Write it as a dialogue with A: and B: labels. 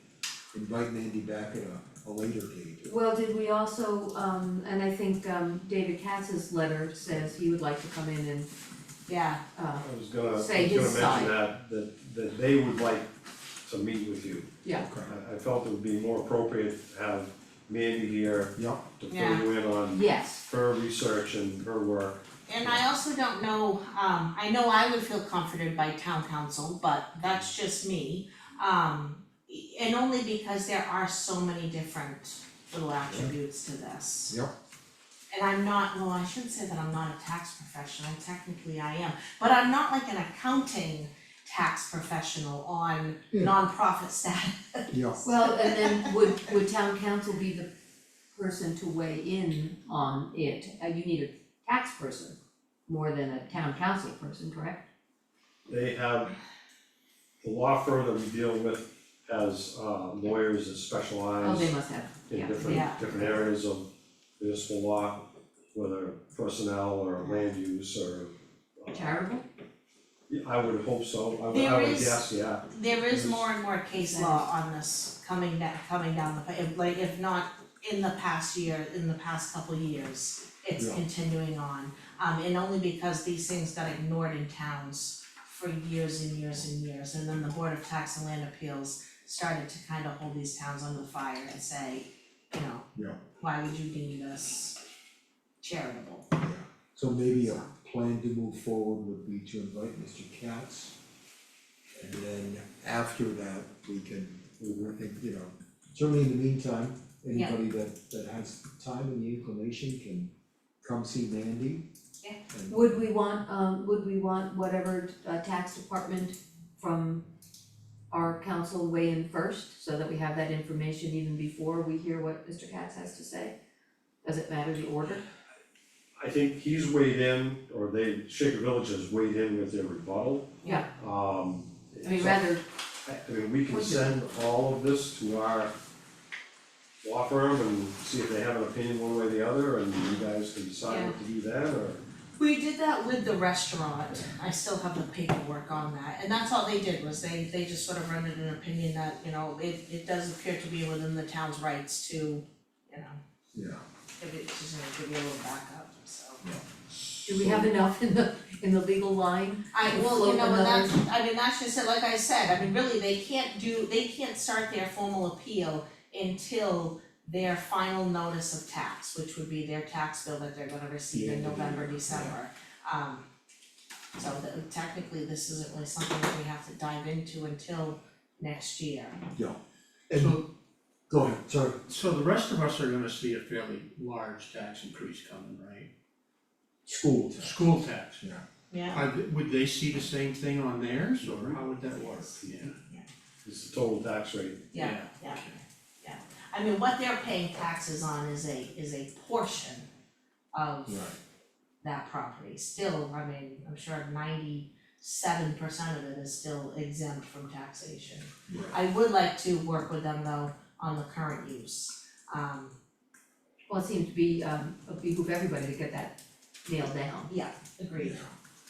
A: invite Mandy back at a, a later date.
B: Well, did we also, um, and I think, um, David Katz's letter says he would like to come in and,
C: Yeah,
B: uh,
D: I was gonna, I was
B: Say
D: gonna
B: his
D: mention
B: side.
D: that, that, that they would like to meet with you.
B: yeah,
A: Okay.
D: I, I felt it would be more appropriate to have Mandy here
A: Yeah,
D: to fill
C: Yeah.
D: you in on
B: yes,
D: her research and her work.
C: and I also don't know, um, I know I would feel comforted by town council, but that's just me. Um, and only because there are so many different little attributes to this.
A: Yep.
C: And I'm not, well, I shouldn't say that I'm not a tax professional, technically I am, but I'm not like an accounting tax professional on
A: Yeah.
C: nonprofit status.
A: yeah,
B: well, and then would, would town council be the person to weigh in on it? Uh, you need a tax person more than a town council person, correct?
D: They have, the law firm that we deal with has uh, lawyers that
B: Oh,
D: specialize
B: they must have,
D: in
B: yeah,
D: different,
C: yeah.
D: different areas of municipal law, whether personnel or land use or. uh,
B: charitable,
D: Yeah, I would hope so, I would, I
C: There
D: would
C: is-
D: guess, yeah,
C: There is more and more case
B: Yes.
C: law on this coming down, coming down the, pa- if- like, if not in the past year, in the past couple years, it's
A: Yeah.
C: continuing on. Um, and only because these things got ignored in towns for years and years and years, and then the Board of Tax and Land Appeals started to kind of hold these towns under the fire and say, you know,
A: Yeah.
C: why would you deem this charitable?
A: yeah. So maybe a plan to move forward would be to invite Mr. Katz. And then after that, we can, we were think, you know, certainly in the meantime,
C: Yeah.
A: anybody that that has time and the inclination can come see Mandy.
C: Yeah.
A: and-
B: would we want, um, would we want whatever, uh, tax department from our council weigh in first, so that we have that information even before we hear what Mr. Katz has to say? Does it matter the order?
D: I think he's weighed in, or they, Shaker Village has weighed in with their rebuttal.
B: Yeah.
D: Um.
B: I mean,
D: so-
B: rather,
D: I I mean, we can send all of this to our law firm and see if they have an opinion one way or the other, and you guys can decide what to do then, or.
C: We did that with the restaurant, I still have the paperwork on that, and that's all they did was they they just sort of rendered an opinion that, you know, it it does appear to be within the town's rights to, you know,
A: Yeah,
C: give it, just you know, give you a little backup, so.
B: do we have enough in the, in the legal line?
C: I,
B: Can
C: well,
B: float
C: you know, and
B: another-
C: that's, I mean, that's just it, like I said, I mean, really, they can't do, they can't start their formal appeal until their final notice of tax, which would be their tax bill that they're gonna receive in
A: Yeah.
C: November, December. Um, so the- technically, this isn't really something that we have to dive into until next year.
A: and
E: So,
A: go ahead, sorry,
E: so the rest of us are gonna see a fairly large tax increase coming, right?
A: school tax.
E: School tax.
C: Yeah.
E: Are, th- would they see the same thing on theirs, or how would that work? Yeah.
D: It's the total tax rate.
C: Yeah, yeah. I mean, what they're paying taxes on is a, is a portion of
A: Right.
C: that property, still, I mean, I'm sure ninety-seven percent of it is still exempt from taxation.
A: Right.
C: I would like to work with them though on the current use, um,
B: Well, it seems to be, um, it behoove everybody to get that nailed down.
C: yeah, agreed.